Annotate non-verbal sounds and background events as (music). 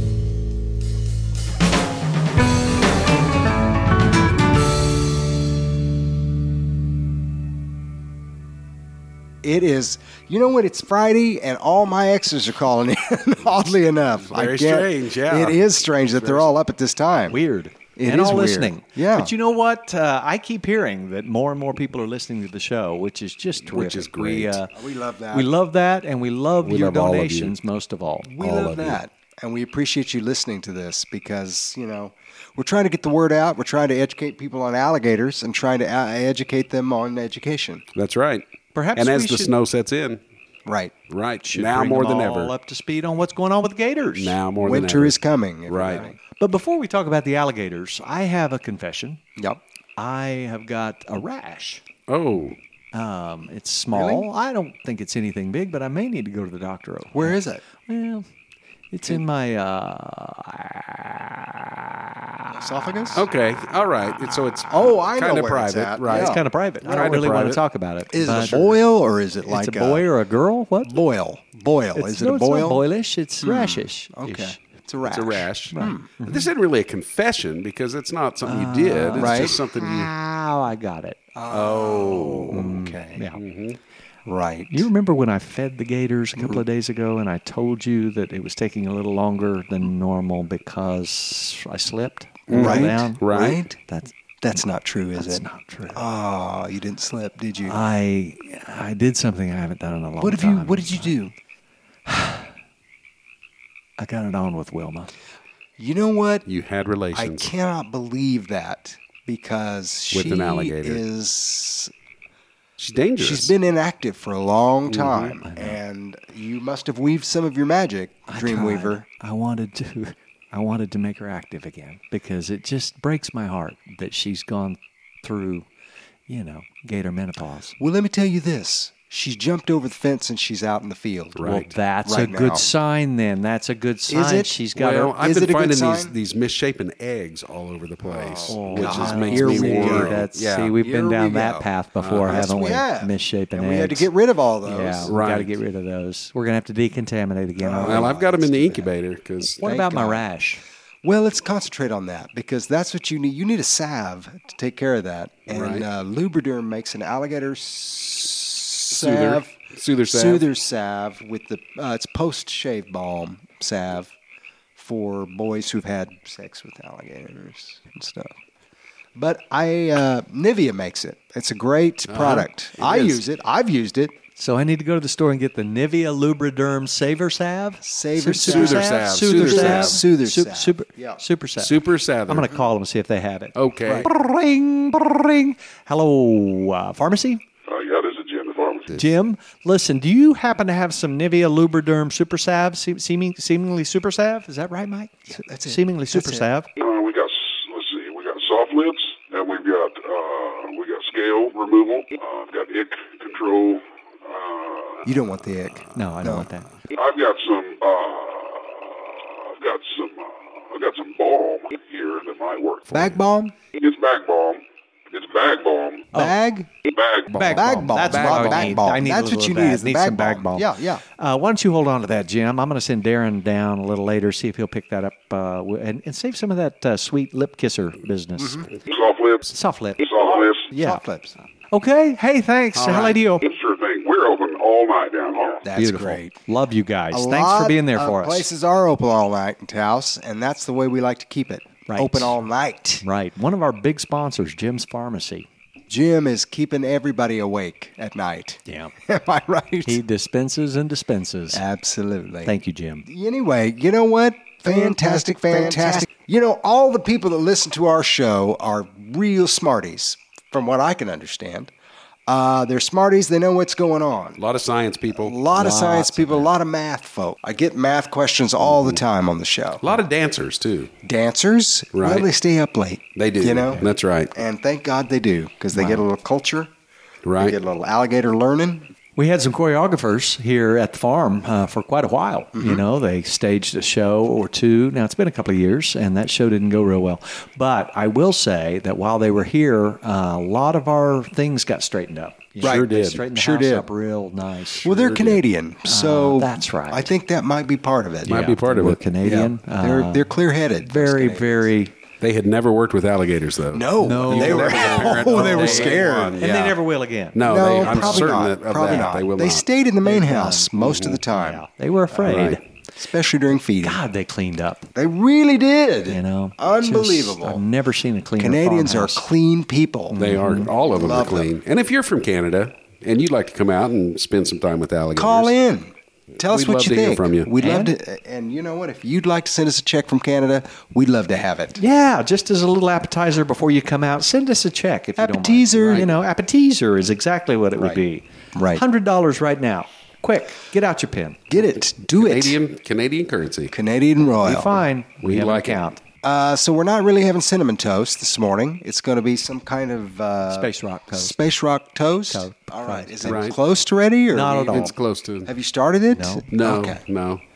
It is. You know what? It's Friday, and all my exes are calling in. (laughs) oddly enough, I Very get- strange, yeah. it is strange that they're all up at this time. Weird. It and is all weird. listening. Yeah. But you know what? Uh, I keep hearing that more and more people are listening to the show, which is just terrific. Which is We, great. uh, We love that. We love that, and we love your love all of you. donations most of all. we love that, and we appreciate you listening to this because you know we're trying to get the word out. We're trying to educate people on alligators and trying to uh, educate them on education. That's right. Perhaps And we as the should- snow sets in, Right. right Should now bring more them than all ever. up to speed on what's going on with the Gators. Now more than Winter ever. is coming. right. But before we talk about the alligators, I have a confession. everybody. I have got a rash. Oh, Um, it's small. I don't think it's anything big, but I may need to go to the doctor. Yep. Where is it? Well, it's in my uh, Esophagus. okay, all right. It's, so it's Oh, I know kind of where it's private, at, right? yeah. kind of private. I don't Kinda really want to private. talk about it. Is but it a boil or is it like uh, it's a boy or a girl? What? boil? Boil. It's, is it no, a it's not boil? Hmm. boilish. It's rashish. Okay. It's a rash. Hmm. It's a rash. This isn't really a confession because it's not something you did. It's Ah, Right. Hmm. Oh, just something you. Oh, How I got it. Okay. Yeah. hmm. Mm-hmm. Right. You remember when I fed the gators a couple of days ago and I told you that it was taking a little longer than normal because I slipped? and fell Right. Down? Right. That's That's not true, is that's it? not true. Oh, you didn't slip, did you? I I did something I haven't done in a long uh, what have you time. what did you do? I got it on with Wilma. You know what? You had I relations. cannot believe that because With she an alligator. is She's dangerous. Mm-hmm. she's been inactive for a long time and you must have weaved some of your magic, I Dreamweaver. tried. I wanted to I wanted to make her active again because it just breaks my heart that she's gone through, you know, gator menopause. Well, let me tell you this. She's jumped over the fence and she's out in the field. Well, that's Right a now. good sign then. That's a good sign. it? She's got Well, her. I've is it a been good finding these sign? Oh, these misshapen eggs all over the place, which is God. makes Here me we go. worried. That's, yeah. See, we've Here been we down that go. path before, Yes, haven't we we? have. Misshapen And we had to eggs. get rid of all those. Uh, Yeah, we Right. got to get rid of those. We're gonna have to decontaminate again. aren't we? well, I've got them in the incubator because what Oh, thank about my God. rash? Well, let's concentrate on that because that's what you need. You need a salve to take care of that. And Right. uh, Lubriderm makes an alligator s- salve, Soother salve. soother salve with the uh, it's post shave balm salve for boys who've had sex with alligators and stuff. But I uh, Nivea makes it. It's a great product. I is. use it. I've used it. So I need to go to the store and get the Nivea Lubriderm Saver Salve. Saver Super salve. salve. Soother Soother Salve. salve. Soother Sup- salve. Super, Yeah. super Salve. super Sather. I'm going to call them and see if they have it. Okay. Ring, ring. Hello, uh, pharmacy? Uh, yeah, there's a gym in the pharmacy. Jim, listen, do you happen to have some Nivea Lubriderm Super Salve, se- seeming, seemingly Super Salve? Is that right, Mike? that's it. Seemingly That's Super it. Salve. Uh, we got s- let's see, we got soft lips, and we've got uh, we got scale removal, uh, I've got ick control. Uh, You don't want the ick. No, I don't want that. I've got some uh, I've got some uh, I've got some balm here that might work. Bag balm. It's back balm. It's bag balm. Bag. Bag balm. Bag balm. That's Bag what balm. I Bag need. balm. I need a That's what little you bag. need is the Need bag some bag balm. balm. Yeah, yeah. Uh, why don't you hold on to that, Jim? I'm going to send Darren down a little later, see if he'll pick that up uh, w- and, and save some of that uh, sweet lip kisser business. Mm-hmm. Soft lips. Soft lip. Soft lips. Yeah. Mm-hmm. Soft lips. Okay. Hey, thanks. How do you? Sure thing. We're open all night down here. That's great. Love you guys. A Thanks for lot being there of for us. Places are open all night in Taos, and that's the way we like to keep it. Right. Open all night. Right. One of our big sponsors, Jim's Pharmacy. Jim is keeping everybody awake at night. Yeah. (laughs) Am I right? He dispenses and dispenses. Absolutely. Thank you, Jim. Anyway, you know what? Fantastic, fantastic. You know, all the people that listen to our show are real smarties, from what I can understand. Uh, they're smarties. They know what's going on. A lot of science people. A lot of science people, a lot of math folk. I get math questions all the time on the show. Mm-hmm. A lot of dancers too. Dancers, Right. well, they stay up late. They do. You know? That's right. And thank God they do, because they get a little culture, they Right. get a little alligator learning. We had some choreographers here at the farm uh, for quite a while. Mm-hmm. You know, they staged a show or two. Now, it's been a couple of years, and that show didn't go real well. But I will say that while they were here, uh, a lot of our things got straightened up. You Right. know, they Sure did. Straightened the Sure house did. up real nice. Well, they're Canadian, so Oh, that's right. I think that might be part of it. Might be part of We're it. Canadian. Yeah. they're Uh, they're clear headed. very, very. They had never worked with alligators though. no, (laughs) No. they That were was (laughs) (laughs) apparent oh, from they were day scared. one. And Yeah. they never will again. No, No, they, I'm probably certain not. that, of probably that not. they will not. Mm-hmm. stayed in the main house most of the time, Yeah, they were afraid. Right. especially during feeding. God, they cleaned up. They really did. You know, unbelievable. Just- I've never seen a cleaner. Canadians are farmhouse. clean people. Mm-hmm. They are all of them Love are clean. And if you're from Canada and you'd like to come out and spend some time with alligators, Call in. Tell us We'd what love you to hear think. from you. We'd And- love to. And you know what? If you'd like to send us a check from Canada, we'd love to have it. Yeah, just as a little appetizer before you come out, send us a check if you don't mind. Appetizer. You know, appetizer is exactly what it would Right. be. Right. hundred dollars right now. Quick, get out your pen. Get it. Do it. Canadian Canadian currency. Canadian Be Royal. fine. We have an like it. account. Uh, so we're not really having cinnamon toast this morning. It's going to be some kind of uh, Space rock toast. Space rock toast. Toast. All right. Is it Right. close to ready? Or Not at all. It's close to Have you started it? No. no, Okay. no.